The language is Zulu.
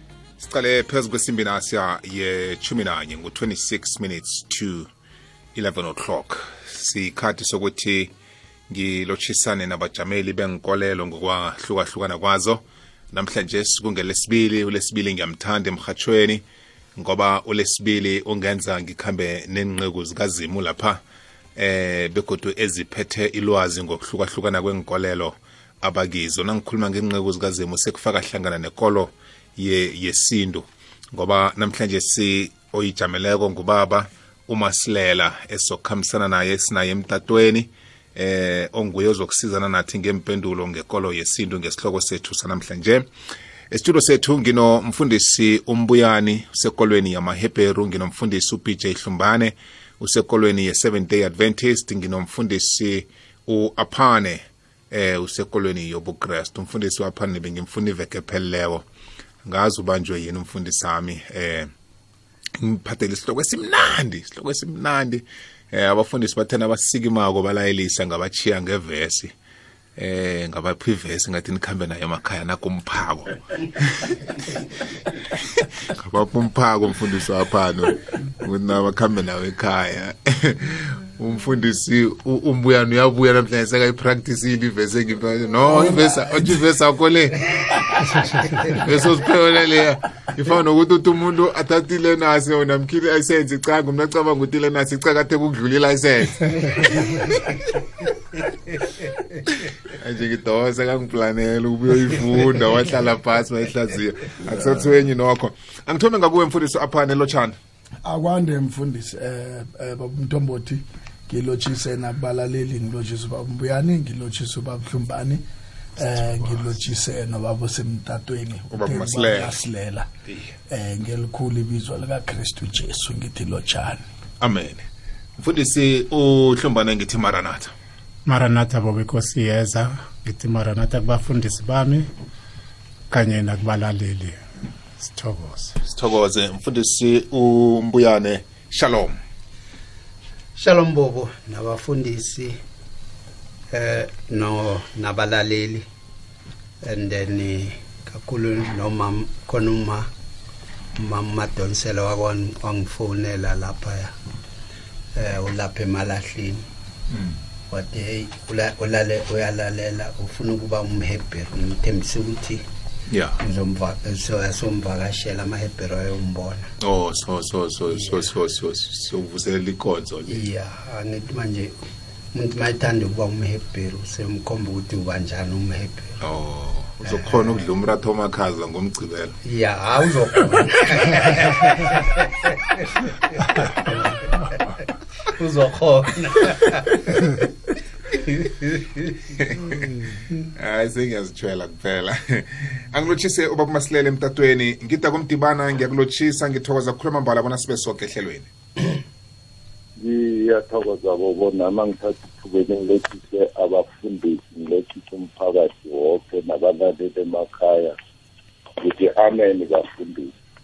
Sicale phezu kwesimbi nasiya yechumi nanye ngu-26 minutes to 11 o'clock. Sikhathi sokuthi ngilotshisane nabajameli benkolelo ngokwahlukahlukana kwazo. Namhlanje kungelesibili ulesibili ngiyamthanda emhathweni ngoba ulesibili ungenza ngikhambe nenqeku zikazimu lapha eh begodu eziphethe ilwazi ngokuhlukahlukana kwenkolelo abakizo. Nangikhuluma ngenqeku zikazimu sekufaka hlangana nekolo ye yesintu ngoba namhlanje si oyijameleko ngubaba umasilela esokukhambisana naye sinaye emtatweni eh onguye ozokusizana nathi ngempendulo ngekolo yesintu ngesihloko sethu sanamhlanje. Esitudio sethu nginomfundisi umbuyani usekolweni yamaheberu nginomfundisi ubj hlumbane usekolweni ye-seventh day adventist nginomfundisi u-aphane eh usekolweni yobukrest umfundisi waphane bengimfuna iveke epheleleyo ngazi ubanjwe yini umfundisi wami eh ngiphathele isihloko esimnandi isihloko esimnandi. Eh abafundisi bathena abasikimako balayelisa ngabachiya ngevesi. Eh ngabaphi ivesi ngathi nikhambe nayo emakhaya nakumphako. Ngabaphi umphako umfundisi waphano ukuthi nabakhambe nawo ekhaya. umfundisi umbuyana uyabuya namhlanje sekayipracticile ivesi engiphe no ivesi othi ivesi akho le. Esosiphelela leya ifana nokuthi uthi umuntu athathile nasi namkhile ilayisensi cha ngumna acabanga ukuthi ile nasi icakathe ukudlula ilayisensi anje ngidose kangiplanela ukuyoyifunda wahlala phasi wayihlaziya. Akusathwenyi nokho. Angithome ngakuwe mfundisi aphane lotshana. Akwande mfundisi eh eh, baba Mthombothi. Ngilotshise nakubalaleli ngilotshise ubaba Mbuyani ngilotshise ubaba Hlumbani eh ngilotshise nobaba semtatweni Ubaba Masilela. Masilela. Eh ngelikhulu ibizo lika Kristu Jesu ngithi lotshani. Amen. Mfundisi uhlumbane ngithi maranatha. Maranatha bobekhosi yeza. Ngithi maranatha kubafundisi bami kanye nakubalaleli. Sithokoze. Sithokoze. Mfundisi umbuyane shalom. Shalom bobo nabafundisi eh no nabalaleli and then kakhulu nomam khona uma mama Donsela wakwan wangifonela lapha eh ulapha emalahleni. Wathi hey ula- ulale uyalalela ufuna ukuba umhebheru ngimthembisa ukuthi yeah. Ngizomva so somvakashela amahebheru ayombona. Oh so so so so so so so vuselela ikonzo le ya angithi manje umuntu mayithanda ukuba umhebheru semkhomba ukuthi ubanjani umhebheru oh uzokhona ukudla umratha omakhaza ngomgcibelo. Ya awuzokhona uzokhona. hayi sengiyazithwela kuphela. Angilotshise ubaba masilela emtatweni ngida kumdibana ngiyakulotshisa ngithokoza kukhuluma mbala bona sibe soke ehlelweni. Ngiyathokoza bobo nama ngithatha ithubeni ngilethise abafundisi ngilethise umphakathi wonke nabalaleli emakhaya ngithi amen bafundisi.